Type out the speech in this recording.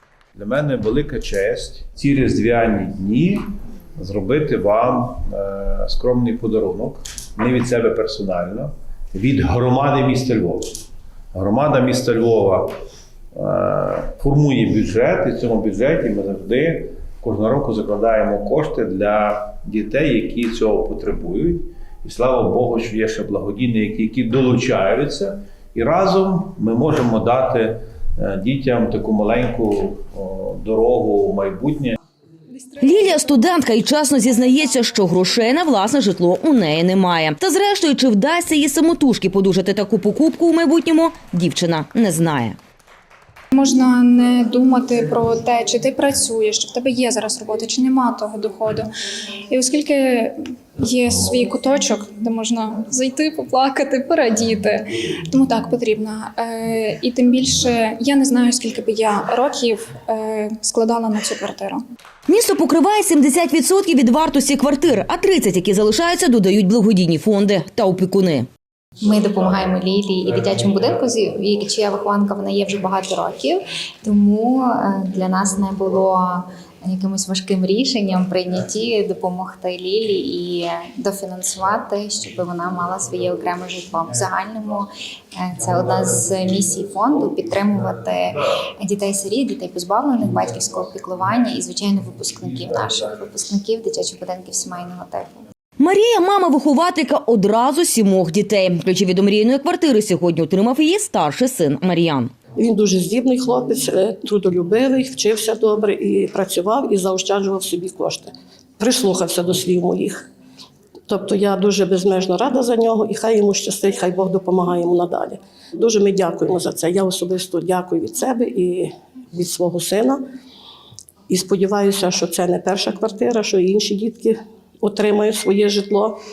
Для мене велика честь ці різдвяні дні зробити вам е, скромний подарунок, не від себе персонально, від громади міста Львова. Громада міста Львова формує бюджет, і в цьому бюджеті ми завжди кожного року закладаємо кошти для дітей, які цього потребують. І слава Богу, що є ще благодійники, які долучаються, і разом ми можемо дати е, дітям таку маленьку дорогу в майбутнє. Лілія студентка і чесно зізнається, що грошей на власне житло у неї немає. Та зрештою, чи вдасться їй самотужки подужати таку покупку у майбутньому, дівчина не знає. Можна не думати про те, чи ти працюєш, чи в тебе є зараз робота, чи нема того доходу. І оскільки є свій куточок, де можна зайти, поплакати, порадіти, тому так потрібно. Е, і тим більше я не знаю, скільки би я років е, складала на цю квартиру. Місто покриває 70% від вартості квартир, а 30%, які залишаються, додають благодійні фонди та опікуни. Ми допомагаємо Лілі і дитячому будинку, чия вихованка вона є вже багато років. Тому е, для нас не було якимось важким рішенням в прийнятті допомогти Лілі і дофінансувати, щоб вона мала своє окреме житло. В загальному е, це одна з місій фонду підтримувати дітей сиріт, дітей позбавлених батьківського піклування і звичайно випускників наших випускників дитячих будинків сімейного типу. Марія, мама вихователька одразу сімох дітей. Ключі від омріяної квартири сьогодні отримав її старший син Мар'ян. Він дуже здібний хлопець, е, трудолюбивий, вчився добре і працював і заощаджував собі кошти. Прислухався до слів моїх. Тобто я дуже безмежно рада за нього, і хай йому щастить, хай Бог допомагає йому надалі. Дуже ми дякуємо за це. Я особисто дякую від себе і від свого сина. І сподіваюся, що це не перша квартира, що інші дітки отримають своє житло.